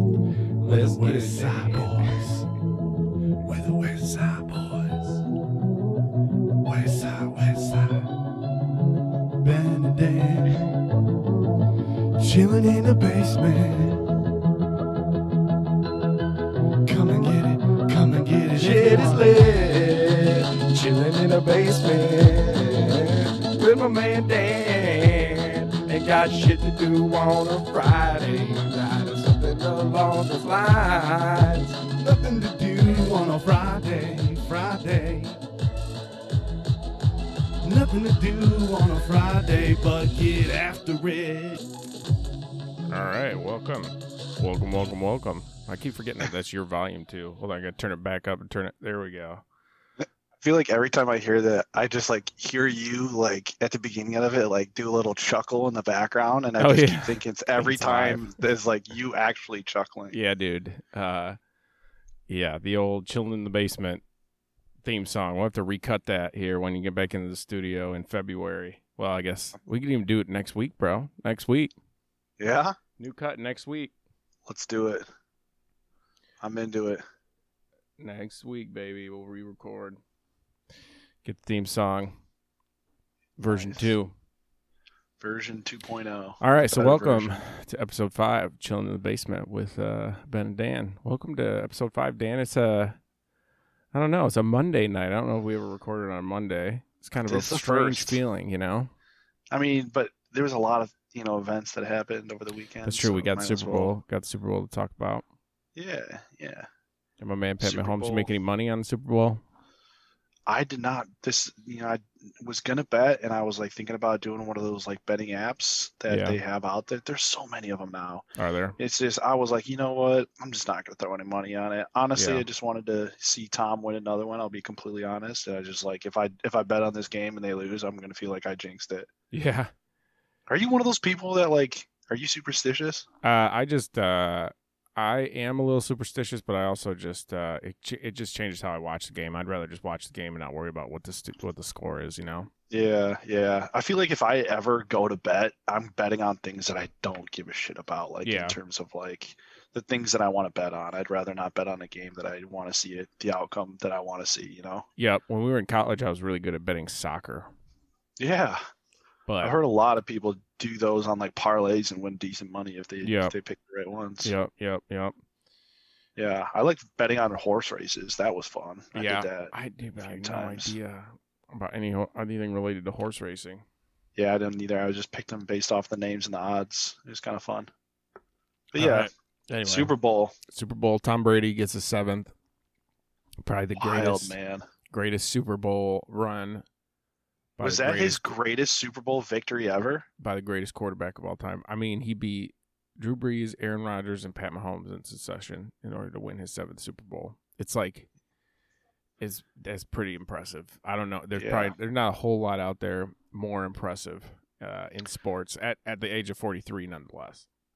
Let's get it, Dan. boys. We're the West Side boys. West Side, West Side. Ben and Dan. Chilling in the basement. Come and get it, come and get it. Shit is lit. Chilling in the basement with my man Dan. Ain't got shit to do on a Friday night or something along those lines. Nothing to do on a Friday, Friday. Nothing to do on a Friday but get after it. All right, welcome, welcome, welcome, welcome. I keep forgetting that that's your volume too. Hold on, I gotta turn it back up and turn it. There we go. I feel like every time I hear that, I just like hear you like at the beginning of it, like do a little chuckle in the background, and I Oh, just yeah. keep thinking it's every It's live. time there's like you actually chuckling. Yeah, dude. Uh, yeah, the old "Chilling in the Basement" theme song. We'll have to recut that here when you get back into the studio in February. Well, I guess we can even do it next week, bro. Next week, Yeah, new cut next week. let's do it. I'm into it. Next week, baby, we'll re-record. Get the theme song, version Nice. two. Version oh. 2.0. All right, so Better welcome version. to episode five, chilling in the basement with uh, Ben and Dan. Welcome to episode five, Dan. It's a, I don't know, it's a Monday night. I don't know if we ever recorded on a Monday. It's kind of It's a the strange first. feeling, you know. I mean, but there was a lot of you know events that happened over the weekend. That's true. we so got might the as Super well- Bowl. Got the Super Bowl to talk about. Yeah, yeah. Did my man Pat Super Mahomes Bowl. make any money on the Super Bowl? I did not. This you know I was gonna bet, and I was like thinking about doing one of those like betting apps that Yeah. they have out there. There's so many of them now. Are there? It's just I was like, you know what? I'm just not gonna throw any money on it. Honestly, Yeah. I just wanted to see Tom win another one. I'll be completely honest. And I just like if I if I bet on this game and they lose, I'm gonna feel like I jinxed it. Yeah. Are you one of those people that like? Are you superstitious? Uh, I just uh, I am a little superstitious, but I also just uh, it ch- it just changes how I watch the game. I'd rather just watch the game and not worry about what the st- what the score is, you know. Yeah, yeah. I feel like if I ever go to bet, I'm betting on things that I don't give a shit about, like Yeah. in terms of like the things that I want to bet on. I'd rather not bet on a game that I want to see it, the outcome that I want to see, you know? Yep. When we were in college, I was really good at betting soccer, Yeah. but I heard a lot of people do those on like parlays and win decent money if they Yeah. if they pick the right ones. yep, yep, yep. Yeah. I like betting on horse races. That was fun. I Yeah. did that. I do, but I few have no times. idea about any ho- anything related to horse racing. Yeah, I didn't either. I was just picked them based off the names and the odds. It was kind of fun. But All yeah, right. Anyway, Super Bowl. Super Bowl. Tom Brady gets a seventh. Probably the Wild greatest man. greatest Super Bowl run. by Was the that his greatest- greatest Super Bowl victory ever? by the greatest quarterback of all time? I mean, he beat Drew Brees, Aaron Rodgers, and Pat Mahomes in succession in order to win his seventh Super Bowl. It's like it's that's pretty impressive. I don't know. There's Yeah. probably there's not a whole lot out there more impressive uh, in sports at, at the age of 43, nonetheless.